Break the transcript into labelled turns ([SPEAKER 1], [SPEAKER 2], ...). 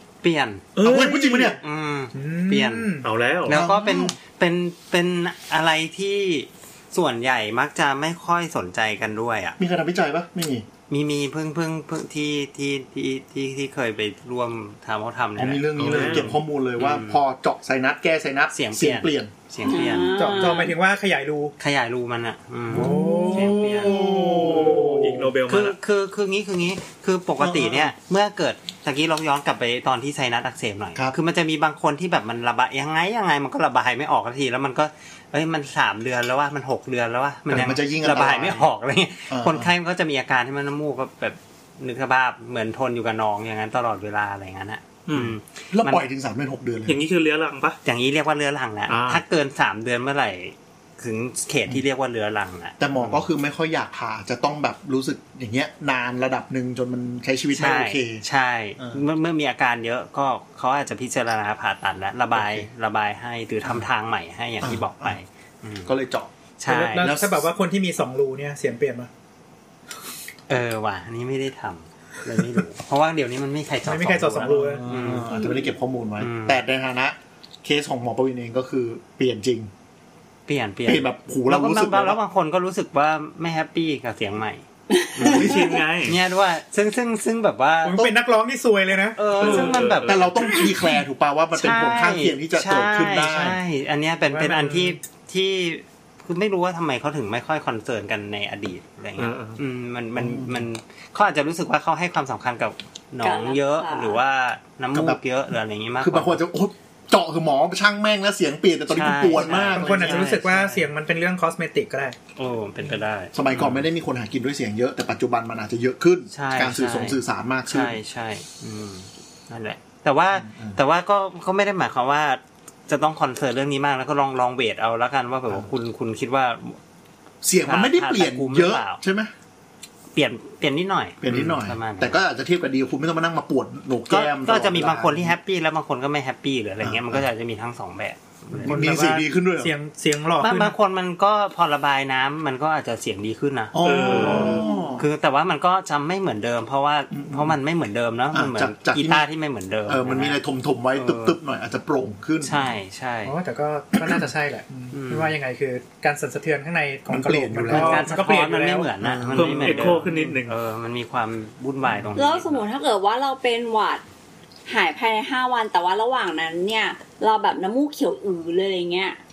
[SPEAKER 1] เปลี่ยน
[SPEAKER 2] เอาเว้ยพูดจริงปะเนี่ย
[SPEAKER 1] อืมเปลี่ยน
[SPEAKER 3] เอาแล้ว
[SPEAKER 1] แล้วก็เป็น
[SPEAKER 2] อ้าว
[SPEAKER 1] เป็นเป็นอะไรที่ส่วนใหญ่มักจะไม่ค่อยสนใจกันด้วยอ่ะ
[SPEAKER 2] มีใครทำวิจัยปะไม่มี
[SPEAKER 1] มีมีเพิ่งเพิ่งเพิ่งที่ที่ที่ที่ที่เคยไปร่วมทำเขาทำ
[SPEAKER 2] อ๋
[SPEAKER 1] เนี่
[SPEAKER 2] อย
[SPEAKER 1] แห
[SPEAKER 2] มี
[SPEAKER 1] ละ
[SPEAKER 2] เรื่องนี้เลย
[SPEAKER 3] เอาแล้ว
[SPEAKER 2] เก็บข้อมูลเลยว่า
[SPEAKER 1] อืม
[SPEAKER 2] พอเจาะไซนัสแก้ไซนัส
[SPEAKER 1] เสียงเปลี่
[SPEAKER 2] เสี
[SPEAKER 1] ย
[SPEAKER 2] ย
[SPEAKER 1] น
[SPEAKER 2] งเปลี่ยน
[SPEAKER 1] เสียงเปลี่ยน
[SPEAKER 4] อ่า
[SPEAKER 5] เจาะเจาะหมายถึงว่าขยายรู
[SPEAKER 1] ขยายรูมันอ่ะอืม
[SPEAKER 5] โอ้
[SPEAKER 1] เสียงเปลี่ยน
[SPEAKER 3] อีกโนเบล
[SPEAKER 1] คื
[SPEAKER 3] มา
[SPEAKER 1] อ
[SPEAKER 3] ละ
[SPEAKER 1] คือคืองี้คืองี้คือปกติเนี่ยเมื่อเกิดตะกี้ลองย้อนกลับไปตอนที่ไซนัสอักเสบหน่อย
[SPEAKER 2] ครับ
[SPEAKER 1] อมันจะมีบางคนที่แบบมันระบายยังไงยังไงมันก็ระบายไม่ออกสักทีแล้วมันก็เอ้ยมันสามเดือนแล้วว่ามันหกเดือนแล้วว่ามั
[SPEAKER 2] มันจะยิ่ง
[SPEAKER 1] ระบาย
[SPEAKER 2] อันตราย
[SPEAKER 1] ไม่ออกอะไรเงี้ย
[SPEAKER 2] อ่า
[SPEAKER 1] คนไข้มันก็จะมีอาการที่มันน้ำมูกก็แบบนึกสภาพเหมือนทนอยู่กับน้องอย่างนั้นตลอดเวลาอะไรอย่างนั้นอ่ะอืม
[SPEAKER 2] แล้ว
[SPEAKER 1] มัน
[SPEAKER 2] ปล่อยถึงสามเดือนหกเดือนเลย
[SPEAKER 3] อย่างนี้คือเลี้ยรังปะ
[SPEAKER 1] อย่างนี้เรียกว่าเรื้อรังแหละ
[SPEAKER 3] อ่า
[SPEAKER 1] ถ้าเกินสามเดือนเมื่อไหร่ถึงเขตที่เรียกว่าเรื้อรังแหละ
[SPEAKER 2] แต่หมอก็คือไม่ค่อยอยากผ่าจะต้องแบบรู้สึกอย่างเงี้ย นานระดับหนึ่งจนมันใช้ชีวิตไม่
[SPEAKER 1] ใช่
[SPEAKER 2] โอเค
[SPEAKER 1] ใช่
[SPEAKER 2] เออ
[SPEAKER 1] เมื่อเมื่อมีอาการเยอะก็เขาอาจจะพิจารณาผ่าตัดและระบาย
[SPEAKER 2] โอเค
[SPEAKER 1] ระบายให้หรือทำทางใหม่ให้อย่างที่
[SPEAKER 2] อ่า
[SPEAKER 1] บอกไปอืม
[SPEAKER 2] ก็เลยเจาะ
[SPEAKER 1] ใช่
[SPEAKER 5] แล้ว
[SPEAKER 2] แล้
[SPEAKER 5] แล้ว
[SPEAKER 2] ว
[SPEAKER 5] ถ้าแบบว่าคนที่มีสองรูเนี่ยเสียงเปลี่ยนปะ
[SPEAKER 1] เออว่ะอันนี้ไม่ได้ทำเลยไม่รู้ เพราะว่าเดี๋ยวนี้มันไม่มีใครจอด
[SPEAKER 5] ไม่มีใครเจาะสองรูนะ
[SPEAKER 2] อ่าอาจจะไม่ได้เก็บข้อมูลไว้
[SPEAKER 1] อืม
[SPEAKER 2] แต่ในฐานะเคสของหมอประวินเองก็คือเปลี่ยนจริง
[SPEAKER 1] เปลี่ยนเปลี่ยน
[SPEAKER 2] เปลี่ยนแบบหู
[SPEAKER 1] แล้
[SPEAKER 2] เรา
[SPEAKER 1] วก็
[SPEAKER 2] รู้
[SPEAKER 1] บา
[SPEAKER 2] สึ
[SPEAKER 1] ง
[SPEAKER 2] กเลย
[SPEAKER 1] แล้ว
[SPEAKER 2] ว่า
[SPEAKER 1] บางคนก็รู้สึกว่าไม่แฮปปี้กับเสียงใหม่
[SPEAKER 3] ไม่ชินไง
[SPEAKER 1] เนี่ยด้วยซึ่งซึ่งซึ่งแบบว่า
[SPEAKER 5] ผมเป็นนักร้องที่ซวยเลยนะ
[SPEAKER 1] เออซึ่งมันแบบ
[SPEAKER 2] แต่เราต้องดีแคลร์ถูกป่าวว่ามันเป็นผลข้างเคียงที่จะเกิดขึ้นได้
[SPEAKER 1] ใช่ใช่อันเนี้ยเป็น
[SPEAKER 5] ว่า
[SPEAKER 1] เป็นอัน
[SPEAKER 5] มัน
[SPEAKER 1] ที่ที่คือไม่รู้ว่าทำไมเขาถึงไม่ค่อยคอนเซิร์นกันในอดีตอะไรเงี้ย
[SPEAKER 3] เออเออ
[SPEAKER 1] ื
[SPEAKER 3] อื
[SPEAKER 1] มมันมันมันเขาอาจจะรู้สึกว่าเขาให้ความสำคัญกับหนองเยอะ
[SPEAKER 4] การรักษา
[SPEAKER 1] หรือว่าน้ำมู
[SPEAKER 2] กับแบ
[SPEAKER 1] ก
[SPEAKER 2] บ
[SPEAKER 1] เยอะหรืออะไรอย่างงี้มากก
[SPEAKER 2] คือบางคน
[SPEAKER 1] ว่า
[SPEAKER 2] จะโอ๊ยเจาะคือหมอช่างแม่งแล้วเสียงเปลี่ยนแต่ตอนนี้กูปวดมาก
[SPEAKER 5] บางคนอาจจะรู้สึกว่า
[SPEAKER 1] ใช่
[SPEAKER 5] เสียงมันเป็นเรื่องคอสเมติกก็ได้
[SPEAKER 1] โอ้เป็นไปได้
[SPEAKER 2] สมัยก่อนไม่ได้มีคนหากินด้วยเสียงเยอะแต่ปัจจุบันมันอาจจะเยอะขึ้น
[SPEAKER 1] ใช่
[SPEAKER 2] การสื่อสง
[SPEAKER 1] ใช่
[SPEAKER 2] สื่อสารมากขึ้น
[SPEAKER 1] ใช่ใช่อืมนั่นแหละ แต่ว่า
[SPEAKER 2] อืม
[SPEAKER 1] แต่ว่าก็ก็ไม่ได้หมายความว่า จะต้องคอนเซิร์นเรื่องนี้มากแล้วก็ลองลองเวทเอาแล้วกันว่าแบบว่าคุณคุณคิดว่า
[SPEAKER 2] เสียงมันไม่ได้เปลี่ยนเยอะ
[SPEAKER 1] ผ่าตัดกูหรือเปล่า
[SPEAKER 2] ใช่ไหม
[SPEAKER 1] เปลี่ยนเปลี่ยนนิดหน่อย
[SPEAKER 2] เปลี่ยนนิดหน่อย
[SPEAKER 1] ประมาณนั้น
[SPEAKER 2] แต่ก็อาจจะเทียบกับดีคุณไม่ต้องมานั่งมาปวดโหนก
[SPEAKER 1] ก็
[SPEAKER 2] แก้ม
[SPEAKER 1] ก็
[SPEAKER 2] ตลอด
[SPEAKER 1] จะมีบางคนที่แฮ
[SPEAKER 2] เวล
[SPEAKER 1] ปปี้แล้วบางคนก็ไม่แฮปปี้หรืออะไรเงี้ย
[SPEAKER 2] อ่ามั
[SPEAKER 1] มันก็อาจจะมีทั้งสองแบบ
[SPEAKER 2] ามันมีเสียงดีขึ้นด้วยเหรอ
[SPEAKER 5] เสียงเสียงหล่อบ
[SPEAKER 1] าง
[SPEAKER 5] ขึ้น
[SPEAKER 1] บางคนมันก็พอระบายน้ำมันก็อาจจะเสียงดีขึ้นนะ
[SPEAKER 2] อ๋อ
[SPEAKER 1] คือแต่ว่ามันก็จำไม่เหมือนเดิม เพราะว่า
[SPEAKER 2] อืม
[SPEAKER 1] เพราะมันไม่เหมือนเดิมเนาะ
[SPEAKER 2] อ่ะ
[SPEAKER 1] มันเหมือ
[SPEAKER 2] จาก
[SPEAKER 1] น
[SPEAKER 2] จากที่
[SPEAKER 1] กีตาร์ที่ไม่เหมือนเดิม
[SPEAKER 2] เออมันมีอะไรถมๆไว้ตึบๆหน่อยอาจจะโปร่งขึ้น
[SPEAKER 1] ใช่ใช่
[SPEAKER 5] อ๋อแต่ก็ก็น่าจะใช่แหละอืม
[SPEAKER 1] อืม
[SPEAKER 5] ไม่ว่ายังไงคือการสั่นสะเทือนข้างในของ
[SPEAKER 2] มัน
[SPEAKER 5] กระโหล
[SPEAKER 2] เปลี่
[SPEAKER 5] ก
[SPEAKER 2] ยนอยู่
[SPEAKER 5] มัน
[SPEAKER 2] แล้
[SPEAKER 5] ก็
[SPEAKER 2] ว
[SPEAKER 1] การสะ
[SPEAKER 5] ก็เป
[SPEAKER 1] ท้อนมั
[SPEAKER 5] ลี่ยน
[SPEAKER 1] นไม่
[SPEAKER 5] ยู่แล้ว
[SPEAKER 1] เหมือนนะมัน
[SPEAKER 3] เพิ่ม
[SPEAKER 1] ไม่เหมือ
[SPEAKER 3] เอ็
[SPEAKER 1] น
[SPEAKER 3] กโคขึ้นนิดนึง
[SPEAKER 1] เออมันมีความวุ่นวายตรงนี้
[SPEAKER 4] แล้วสมมติถ้าเกิดว่าเราเป็นหวัดหายภายในห้าวัน แต่ว่าระหว่างนั้นเนี่ย เราแบบน้ำมูกเขียวอือเลยอะไรเงี้ย